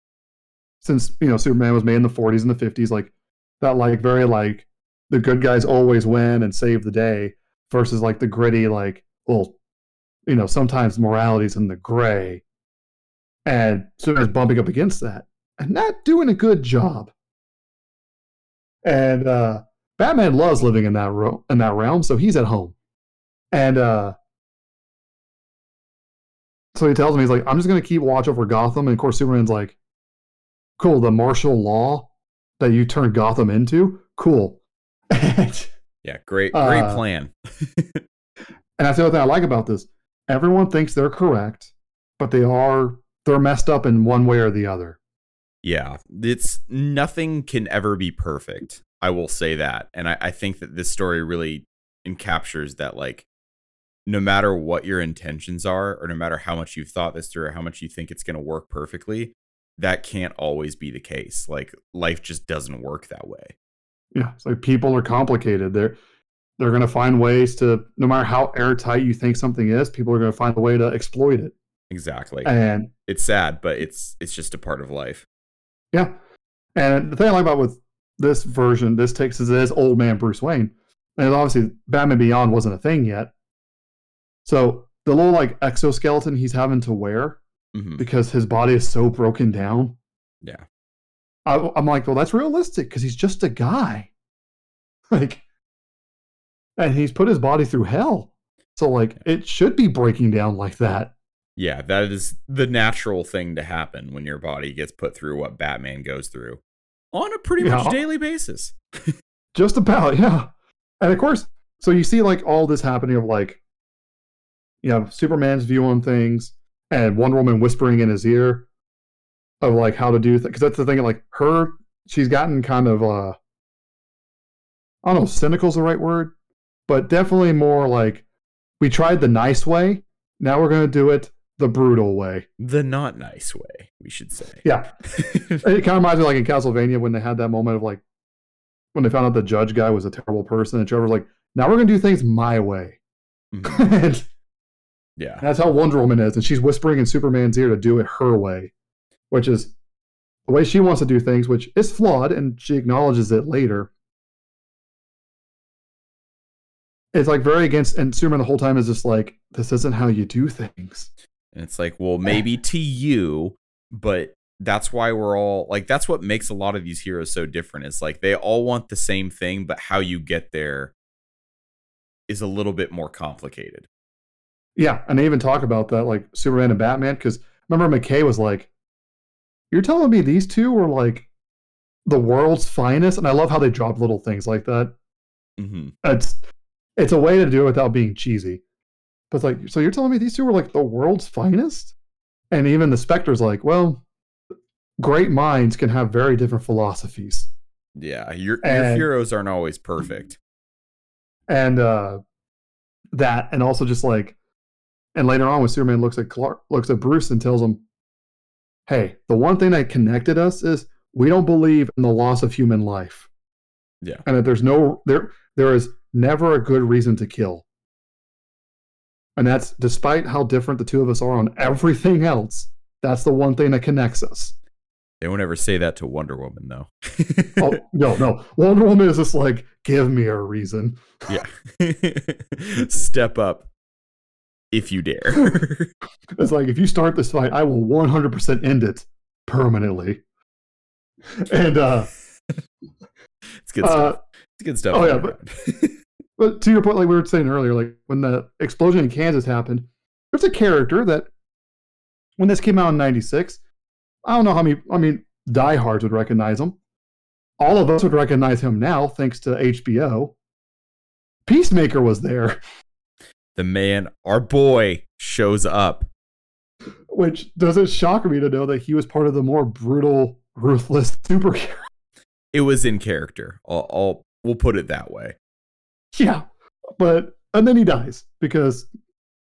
since you know Superman was made in the 40s and the 50s, like that like very like the good guys always win and save the day versus like the gritty like well, you know sometimes morality's in the gray, and Superman's bumping up against that and not doing a good job. And uh Batman loves living in that ro- in that realm, so he's at home. And uh so he tells me he's like, I'm just gonna keep watch over Gotham, and of course Superman's like, Cool, the martial law that you turned Gotham into? Cool. and, yeah. Great. Great Uh, plan. and that's the other thing I like about this. Everyone thinks they're correct, but they are they're messed up in one way or the other. Yeah, it's nothing can ever be perfect. I will say that, and I, I think that this story really encaptures that. Like, no matter what your intentions are, or no matter how much you've thought this through, or how much you think it's going to work perfectly, that can't always be the case. Like, life just doesn't work that way. Yeah, it's like people are complicated. They're they're going to find ways to, no matter how airtight you think something is, people are going to find a way to exploit it. Exactly. And it's sad, but it's it's just a part of life. yeah, and the thing I like about with this version, this takes it is old man Bruce Wayne, and obviously Batman Beyond wasn't a thing yet. So the little like exoskeleton he's having to wear hmm because his body is so broken down. Yeah. I, I'm like, well, that's realistic because he's just a guy, like, and he's put his body through hell. So like, it should be breaking down like that. Yeah, that is the natural thing to happen when your body gets put through what Batman goes through on a pretty much daily basis. Just about, yeah. And of course, so you see like all this happening of like, you know, Superman's view on things and Wonder Woman whispering in his ear of like how to do things. Because that's the thing, like her, she's gotten kind of, uh, I don't know, cynical's the right word, but definitely more like we tried the nice way. Now we're going to do it the brutal way. The not nice way, we should say. Yeah. It kind of reminds me like in Castlevania when they had that moment of like when they found out the judge guy was a terrible person, and Trevor's like, "Now we're gonna do things my way." Mhm. and yeah. that's how Wonder Woman is, and she's whispering in Superman's ear to do it her way, which is the way she wants to do things, which is flawed, and she acknowledges it later. It's like very against, and Superman the whole time is just like, "This isn't how you do things." And it's like, well, maybe to you, but that's why we're all like that's what makes a lot of these heroes so different. It's like they all want the same thing, but how you get there is a little bit more complicated. Yeah, and they even talk about that, like Superman and Batman, because remember McKay was like, "You're telling me these two were like the world's finest," and I love how they drop little things like that. hmm It's it's a way to do it without being cheesy. But it's like, so you're telling me these two were like the world's finest? And even the Spectre's like, well, great minds can have very different philosophies. Yeah, your your heroes aren't always perfect. and uh that and also just like and later on when superman looks at clark looks at bruce and tells him hey the one thing that connected us is we don't believe in the loss of human life Yeah. and that there's no there there is never a good reason to kill And that's despite how different the two of us are on everything else, that's the one thing that connects us. They won't ever say that to Wonder Woman, though. oh, no, no. Wonder Woman is just like, give me a reason. yeah. Step up if you dare. it's like, if you start this fight, I will 100% end it permanently. And, uh, it's good stuff. Uh, it's good stuff. Oh, yeah. But, but to your point, like we were saying earlier, like when the explosion in Kansas happened, there's a character that when this came out in 96, I don't know how many, I mean, diehards would recognize him. All of us would recognize him now, thanks to HBO. Peacemaker was there. The man, our boy, shows up. Which doesn't shock me to know that he was part of the more brutal, ruthless superhero. It was in character. I'll, I'll we'll put it that way. Yeah, but and then he dies because